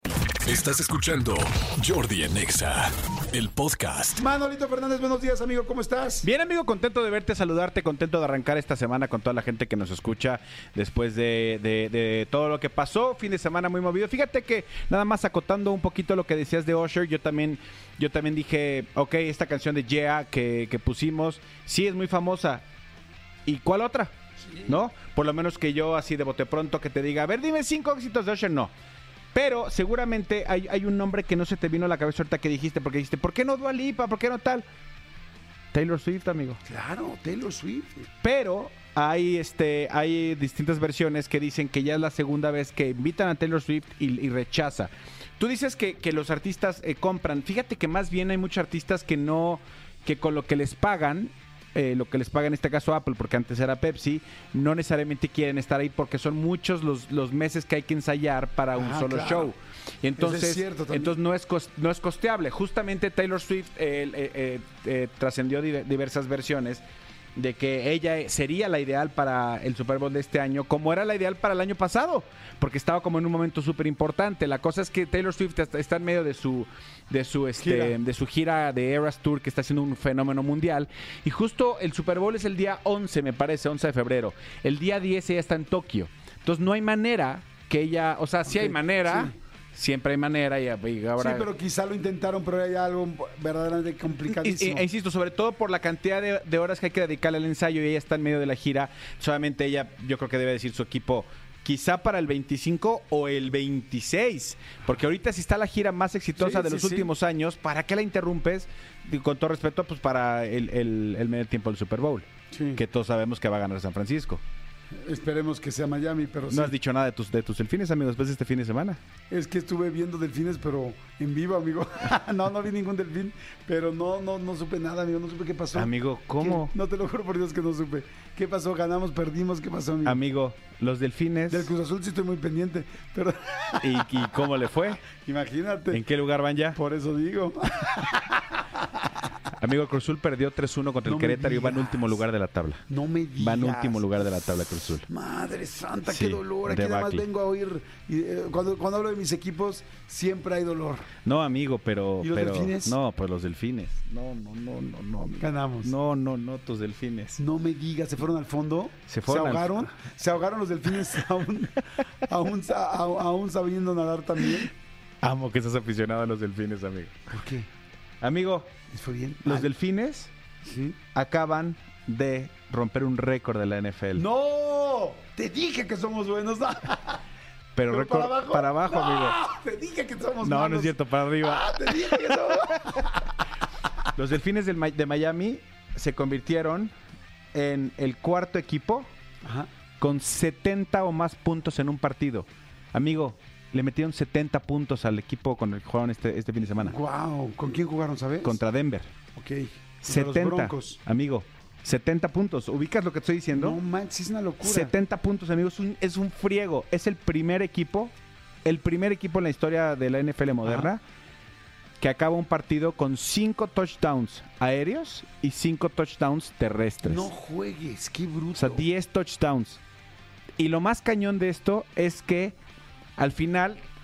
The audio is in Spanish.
Estás escuchando Jordi en Exa, el podcast. Manolito Fernández, buenos días, amigo, ¿cómo estás? Bien, amigo, contento de verte, saludarte, contento de arrancar esta semana con toda la gente que nos escucha después de, de- de todo lo que pasó. Fin de semana muy movido. Fíjate que nada más acotando un poquito lo que decías de Usher, yo también, yo también dije, ok, esta canción de Yeah que, que pusimos, sí es muy famosa. ¿Y cuál otra? ¿No? Por lo menos que yo así de bote pronto que te diga, a ver, dime cinco éxitos de Usher, no. Pero seguramente hay, hay un nombre que no se te vino a la cabeza ahorita que dijiste, porque dijiste, ¿por qué no Dua Lipa? ¿Por qué no tal? Taylor Swift, amigo. Claro, Taylor Swift. Pero hay este hay distintas versiones que dicen que ya es la segunda vez que invitan a Taylor Swift y, y rechaza. Tú dices que, que los artistas eh, compran. Fíjate que más bien hay muchos artistas que no, que con lo que les pagan, eh, lo que les paga en este caso Apple, porque antes era Pepsi, no necesariamente quieren estar ahí porque son muchos los, los meses que hay que ensayar para un Ah, solo claro. show. Y entonces, cierto también. entonces no es, cos- no es costeable. Justamente Taylor Swift eh, eh, eh, eh, trascendió diver- diversas versiones de que ella sería la ideal para el Super Bowl de este año, como era la ideal para el año pasado, porque estaba como en un momento súper importante. La cosa es que Taylor Swift está- está en medio de su de su este, Gira. de su gira de Eras Tour que está siendo un fenómeno mundial y justo el Super Bowl es el día 11, me parece, 11 de febrero. El día 10 ella está en Tokio. Entonces no hay manera que ella, o sea, sí hay Ok, manera, sí. siempre hay manera y, y ahora sí, pero quizá lo intentaron, pero hay algo verdaderamente complicadísimo. e- e- insisto, sobre todo por la cantidad de, de horas que hay que dedicarle al ensayo y ella está en medio de la gira. Solamente ella, yo creo que debe decir su equipo, quizá para el 25 o el 26. Porque ahorita si está la gira más exitosa Sí, de sí, los sí. últimos años, ¿para qué la interrumpes? Digo, Con todo respeto, pues para el, el, el medio tiempo del Super Bowl. Sí. Que todos sabemos que va a ganar San Francisco. Esperemos que sea Miami, pero Pues sí. No has dicho nada de tus, de tus delfines, amigos, después de este fin de semana. Es que estuve viendo delfines, pero en vivo, amigo. no, no vi ningún delfín, pero no, no, no supe nada, amigo. No supe qué pasó. Amigo, ¿cómo? ¿Qué? No te lo juro por Dios que no supe. ¿Qué pasó? ¿Ganamos? ¿Perdimos? ¿Qué pasó, amigo? Amigo, los delfines. Del Cruz Azul sí estoy muy pendiente, pero ¿Y, y cómo le fue? imagínate. ¿En qué lugar van ya? Por eso digo. Amigo, Cruzul perdió 3-1 contra No el me Querétaro y va en digas. último lugar de la tabla. No me digas. Va en último lugar de la tabla Cruzul. Madre santa, Sí, qué dolor. Aquí nada más debacle. vengo a oír. y, eh, cuando, cuando hablo de mis equipos, siempre hay dolor. No, amigo, pero ¿Y los pero delfines? Pues no, pues los delfines. No, no, no, no, no. amigo. Ganamos. No, no, no tus delfines. No me digas, se fueron al fondo. Se fueron al- ahogaron. Se ahogaron los delfines aún, aún, sa- a- aún sabiendo nadar también. Amo que seas aficionado a los delfines, amigo. ¿Por qué? Amigo, ¿Les fue bien? los Al- delfines ¿Sí? acaban de romper un récord de la NFL. ¡No! Te dije que somos buenos. pero, Pero récord para abajo. para abajo, ¡No! amigo. Te dije que somos No, no malos. es cierto, para arriba. Ah, te dije que somos. Los delfines del Mi- de Miami se convirtieron en el cuarto equipo Ajá. con 70 o más puntos en un partido. Amigo, le metieron 70 puntos al equipo con el que jugaron este, este fin de semana. Wow, ¿con quién jugaron, sabes? Contra Denver. Ok. Contra los 70. Broncos. Amigo, 70 puntos. ¿Ubicas lo que te estoy diciendo? No manches, es una locura. 70 puntos, amigos. Es un, es un friego. Es el primer equipo, el primer equipo en la historia de la NFL moderna que acaba un partido con 5 touchdowns aéreos y 5 touchdowns terrestres. No juegues, qué bruto. O sea, 10 touchdowns. Y lo más cañón de esto es que al final